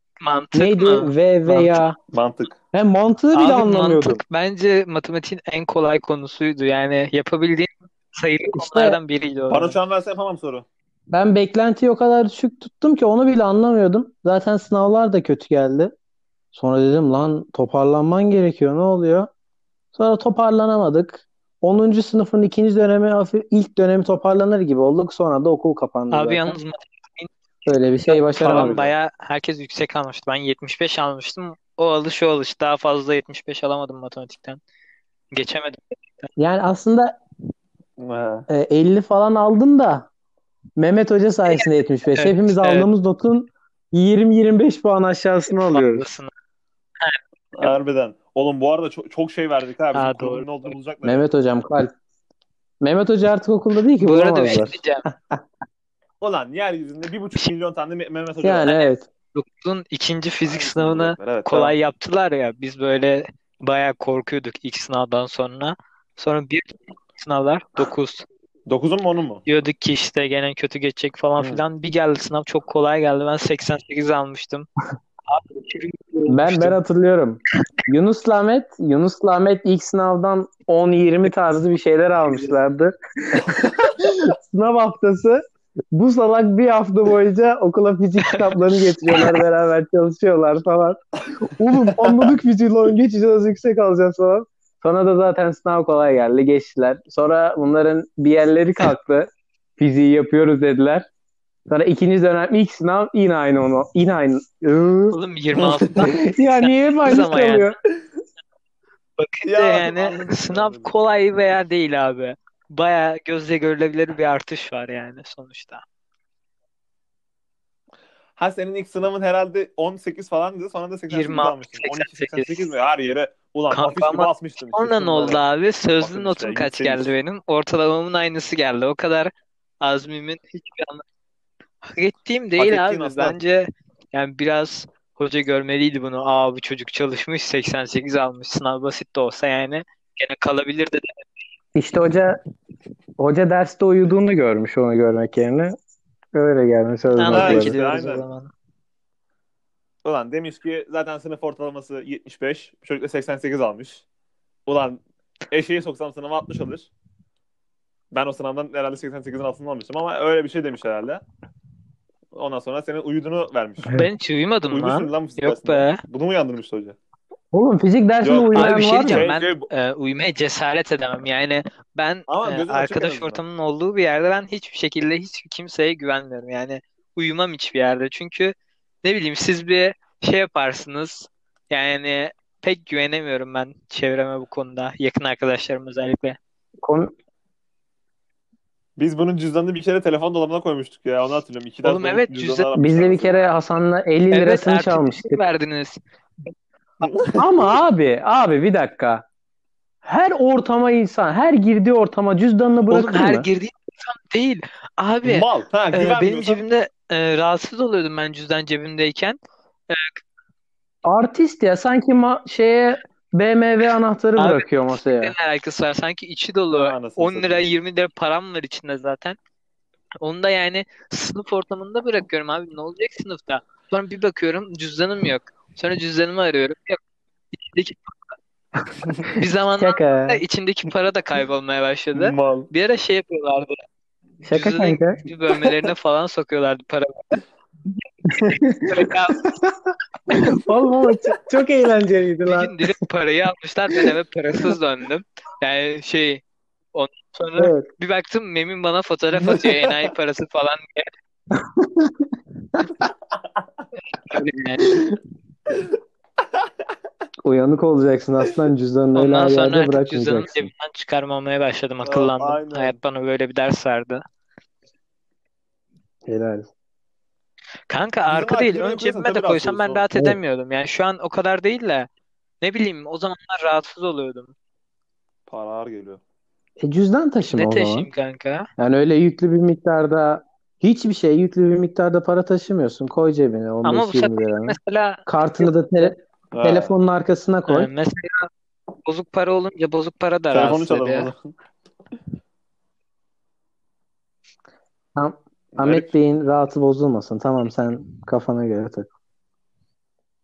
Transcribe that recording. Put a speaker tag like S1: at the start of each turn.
S1: Mantık
S2: Neydi?
S1: mı?
S2: V veya.
S3: Mantık.
S2: Ben mantığı bile
S1: Abi
S2: anlamıyordum.
S1: mantık bence matematiğin en kolay konusuydu. Yani yapabildiğin sayılı
S2: İşte-
S1: konulardan biriydi o.
S3: Bana şu an verse yapamam soru.
S2: Ben beklentiyi o kadar düşük tuttum ki onu bile anlamıyordum. Zaten sınavlar da kötü geldi. Sonra dedim lan toparlanman gerekiyor. Ne oluyor? Sonra toparlanamadık. 10. sınıfın ikinci dönemi hafif ilk dönemi toparlanır gibi olduk. Sonra da okul kapandı
S1: Abi
S2: zaten.
S1: yalnız
S2: Öyle bir şey başaramadık.
S1: falan bayağı herkes yüksek almıştı. Ben 75 almıştım. O alış o alış. Daha fazla 75 alamadım matematikten. Geçemedim.
S2: Yani aslında e, 50 falan aldın da Mehmet Hoca sayesinde 75.
S1: Evet,
S2: Hepimiz
S1: evet.
S2: aldığımız notun 20-25 puan aşağısını alıyoruz.
S3: Harbiden. Oğlum bu arada çok, çok şey verdik. Bizim
S1: Ha, doğru.
S3: ne olduğunu bulacaklar.
S2: Mehmet Hocam kalp. Mehmet Hoca artık okulda değil ki
S1: Bu arada bir şey diyeceğim.
S3: Ulan yeryüzünde bir buçuk milyon tane Me- Mehmet Hoca
S2: Yani
S3: var.
S2: evet.
S1: Okulun ikinci fizik
S3: Aynısını
S1: sınavını.
S3: Evet,
S1: kolay
S3: tamam.
S1: yaptılar ya. Biz böyle bayağı korkuyorduk ilk sınavdan sonra. Sonra bir sınavlar 9.
S3: Dokuzun mu onun mu?
S1: Diyorduk ki işte gene kötü geçecek falan
S3: Hı.
S1: filan. Bir geldi sınav çok kolay geldi. Ben 88 almıştım.
S2: Ben ben hatırlıyorum. Yunus'la Ahmet, Yunus'la Ahmet ilk sınavdan 10-20 tarzı bir şeyler almışlardı. Sınav haftası bu salak bir hafta boyunca okula fizik kitaplarını getiriyorlar beraber çalışıyorlar falan. Oğlum anladık fiziği lan geçeceğiz yüksek alacağız falan. Sonra da zaten sınav kolay geldi geçtiler. Sonra bunların bir yerleri kalktı. Fiziği yapıyoruz dediler. Sonra ikinci dönem ilk sınav yine aynı onu. Yine aynı.
S1: Oğlum 26'dan
S2: ya niye hep aynısı
S1: Ama yani.
S2: kalıyor?
S1: bakınca
S3: Ya,
S1: yani sınav kolay veya değil abi. Baya gözle görülebilir bir artış var yani sonuçta.
S3: Ha senin ilk sınavın herhalde 18 falandı. Sonra da 88
S1: 26,
S3: almıştın. 12
S1: 88.
S3: 88 mi? Her yere ulan
S1: Kanka
S3: gibi işte
S1: Sonra ne oldu abi? Sözlü
S3: Bakın
S1: notum
S3: işte,
S1: kaç geldi benim? Ortalamamın aynısı geldi. O kadar azmimin hiçbir anlamı. Hak ettiğim değil
S3: ettiğin
S1: abi.
S3: aslan.
S1: Bence yani biraz hoca görmeliydi bunu. Aa bu çocuk çalışmış 88 almış. Sınav basit de olsa yani gene kalabilirdi de.
S2: İşte hoca hoca derste uyuduğunu görmüş onu görmek yerine. Öyle gelmiş
S1: Anladık
S3: Ha,
S1: ki
S3: işte,
S1: diyoruz o
S3: aynen.
S1: zaman.
S3: Ulan demiş ki zaten sınıf ortalaması 75. Çocuk da 88 almış. Ulan eşeği soksam sınava 60 alır. Ben o sınavdan herhalde 88'in altında almıştım ama öyle bir şey demiş herhalde. Ondan sonra senin uyuduğunu vermiş.
S1: Ben hiç uyumadım
S3: Uyumuşsun
S1: lan.
S3: lan fizik
S1: Yok be.
S3: Bunu mu uyandırmıştı hoca?
S2: Oğlum fizik dersinde
S3: Yok,
S2: uyumayan
S1: Abi bir şey
S2: var mı?
S1: diyeceğim.
S3: Şey,
S1: Ben
S3: şey-
S1: e, uyumaya cesaret edemem. Yani ben
S3: Ama
S1: e,
S3: gözün açık en
S1: arkadaş
S3: azından.
S1: ortamının olduğu bir yerde ben hiçbir şekilde hiç kimseye güvenmiyorum. Yani uyumam hiçbir yerde. Çünkü ne bileyim siz bir şey yaparsınız. Yani pek güvenemiyorum ben çevreme bu konuda. Yakın arkadaşlarım özellikle.
S2: Konu-
S3: Biz bunun cüzdanını bir kere telefon dolabına koymuştuk ya. Onu hatırlıyorum. İki
S1: Oğlum evet, cüzdan-
S2: Biz de bir kere Hasan'la 50
S1: Evet
S2: lirasını
S1: gün
S2: çalmıştık.
S1: verdiniz.
S2: Ama abi, abi bir dakika. Her ortama insan, her girdiği ortama cüzdanını
S1: Oğlum
S2: bırakır
S1: her
S2: mı?
S1: girdiğim insan değil. Abi
S3: Mal. Ha,
S1: e, benim
S3: güvenmiyorsan
S1: cebimde e, rahatsız oluyordum ben cüzdan cebimdeyken.
S2: Artist ya sanki ma- şeye BMW anahtarı
S1: Abi,
S2: bırakıyor masaya.
S1: Ne alakası var? Sanki içi dolu.
S3: Ha, anasını
S1: 10 lira
S3: satayım.
S1: 20 lira param var içinde zaten. Onu da yani sınıf ortamında bırakıyorum abi. Ne olacak sınıfta? Sonra bir bakıyorum cüzdanım yok. Sonra cüzdanımı arıyorum. Yok. İçindeki bir zamanlar
S2: Şaka.
S1: içindeki para da kaybolmaya başladı.
S3: Mal.
S1: Bir ara şey yapıyorlardı.
S2: Şaka
S1: Cüzdanın
S2: kanka.
S1: gizli bölmelerine falan sokuyorlardı para.
S2: Oğlum ama çok, çok eğlenceliydi
S1: Bir
S2: lan.
S1: gün direkt parayı almışlar. Ben eve parasız döndüm. Yani şey ondan sonra
S2: Evet.
S1: bir baktım Memin bana fotoğraf atıyor enayi parası falan diye. Yani.
S2: Uyanık olacaksın aslan cüzdanını öyle
S1: Ondan
S2: her
S1: sonra
S2: yerde
S1: artık cüzdanımı
S2: bırakmayacaksın.
S1: cebimden çıkarmamaya başladım.
S3: Aa,
S1: Akıllandım.
S3: aynen.
S1: Hayat bana böyle bir ders verdi.
S2: Helal.
S1: Kanka
S3: Bizim
S1: arka değil. Ön cebime de
S3: tabii
S1: koysam ben rahat edemiyordum. Yani şu an o kadar değil de ne bileyim o zamanlar rahatsız oluyordum.
S3: Para ağır geliyor.
S2: E cüzdan taşıma
S1: Ne
S2: o zaman.
S1: taşıyayım kanka?
S2: Yani öyle yüklü bir miktarda hiçbir şey yüklü bir miktarda para taşımıyorsun. Koy cebine
S1: Ama bu
S2: 15-20
S1: sefer
S2: liranı.
S1: mesela
S2: Kartını da tele-
S3: Ha.
S2: telefonun arkasına koy.
S1: mesela bozuk para olunca bozuk para da
S3: Telefonu
S1: rahatsız
S3: çalalım
S1: ediyor.
S2: Tam, Ahmet Bey'in rahatı bozulmasın. Tamam sen kafana göre tak.